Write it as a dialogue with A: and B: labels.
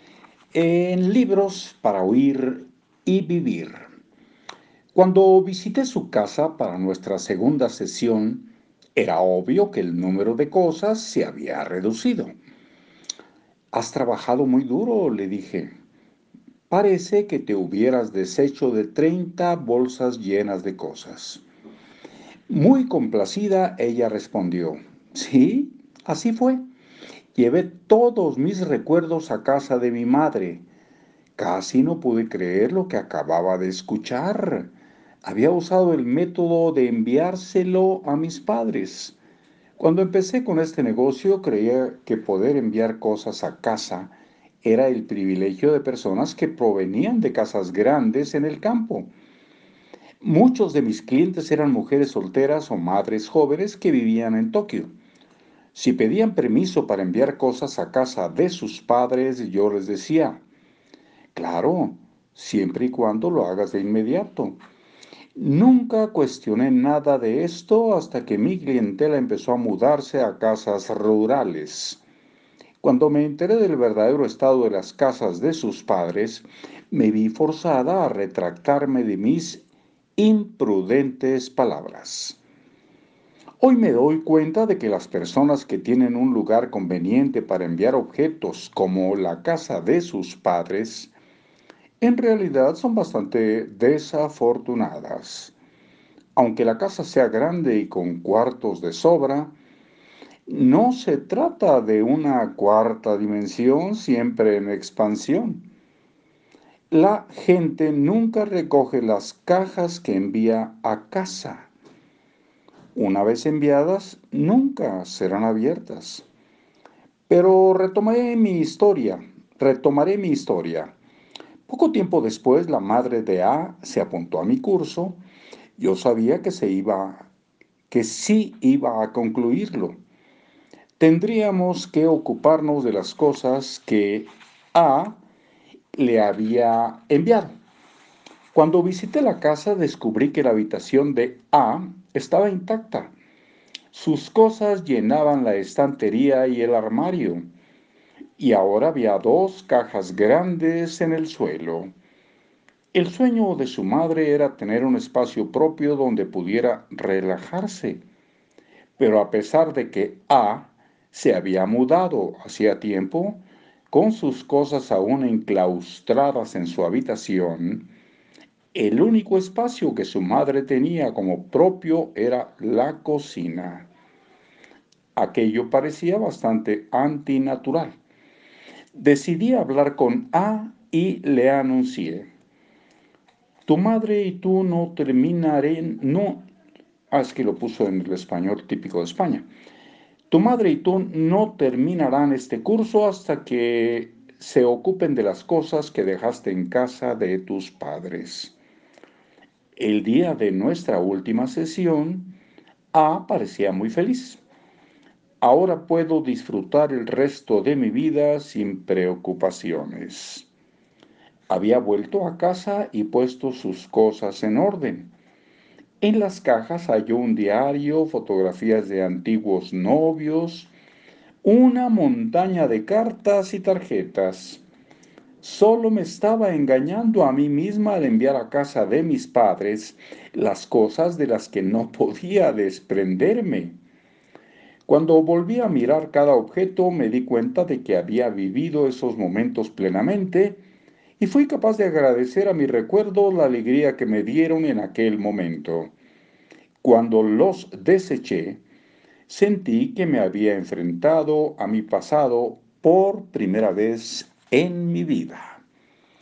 A: en libros para oír y vivir. Cuando visité su casa para nuestra segunda sesión, era obvio que el número de cosas se había reducido. Has trabajado muy duro, le dije. Parece que te hubieras deshecho de 30 bolsas llenas de cosas. Muy complacida, ella respondió, sí, así fue. Llevé todos mis recuerdos a casa de mi madre. Casi no pude creer lo que acababa de escuchar. Había usado el método de enviárselo a mis padres. Cuando empecé con este negocio creía que poder enviar cosas a casa era el privilegio de personas que provenían de casas grandes en el campo. Muchos de mis clientes eran mujeres solteras o madres jóvenes que vivían en Tokio. Si pedían permiso para enviar cosas a casa de sus padres, yo les decía, claro, siempre y cuando lo hagas de inmediato. Nunca cuestioné nada de esto hasta que mi clientela empezó a mudarse a casas rurales. Cuando me enteré del verdadero estado de las casas de sus padres, me vi forzada a retractarme de mis imprudentes palabras. Hoy me doy cuenta de que las personas que tienen un lugar conveniente para enviar objetos como la casa de sus padres, en realidad son bastante desafortunadas. Aunque la casa sea grande y con cuartos de sobra, no se trata de una cuarta dimensión siempre en expansión. La gente nunca recoge las cajas que envía a casa. Una vez enviadas, nunca serán abiertas. Pero retomaré mi historia, retomaré mi historia. Poco tiempo después, la madre de A se apuntó a mi curso. Yo sabía que se iba, que sí iba a concluirlo tendríamos que ocuparnos de las cosas que A le había enviado. Cuando visité la casa descubrí que la habitación de A estaba intacta. Sus cosas llenaban la estantería y el armario, y ahora había dos cajas grandes en el suelo. El sueño de su madre era tener un espacio propio donde pudiera relajarse, pero a pesar de que A se había mudado hacía tiempo, con sus cosas aún enclaustradas en su habitación, el único espacio que su madre tenía como propio era la cocina. Aquello parecía bastante antinatural. Decidí hablar con A y le anuncié. Tu madre y tú no terminarán, no, es que lo puso en el español típico de España. Tu madre y tú no terminarán este curso hasta que se ocupen de las cosas que dejaste en casa de tus padres. El día de nuestra última sesión, A parecía muy feliz. Ahora puedo disfrutar el resto de mi vida sin preocupaciones. Había vuelto a casa y puesto sus cosas en orden. En las cajas halló un diario, fotografías de antiguos novios, una montaña de cartas y tarjetas. Solo me estaba engañando a mí misma al enviar a casa de mis padres las cosas de las que no podía desprenderme. Cuando volví a mirar cada objeto me di cuenta de que había vivido esos momentos plenamente y fui capaz de agradecer a mi recuerdo la alegría que me dieron en aquel momento. Cuando los deseché, sentí que me había enfrentado a mi pasado por primera vez en mi vida.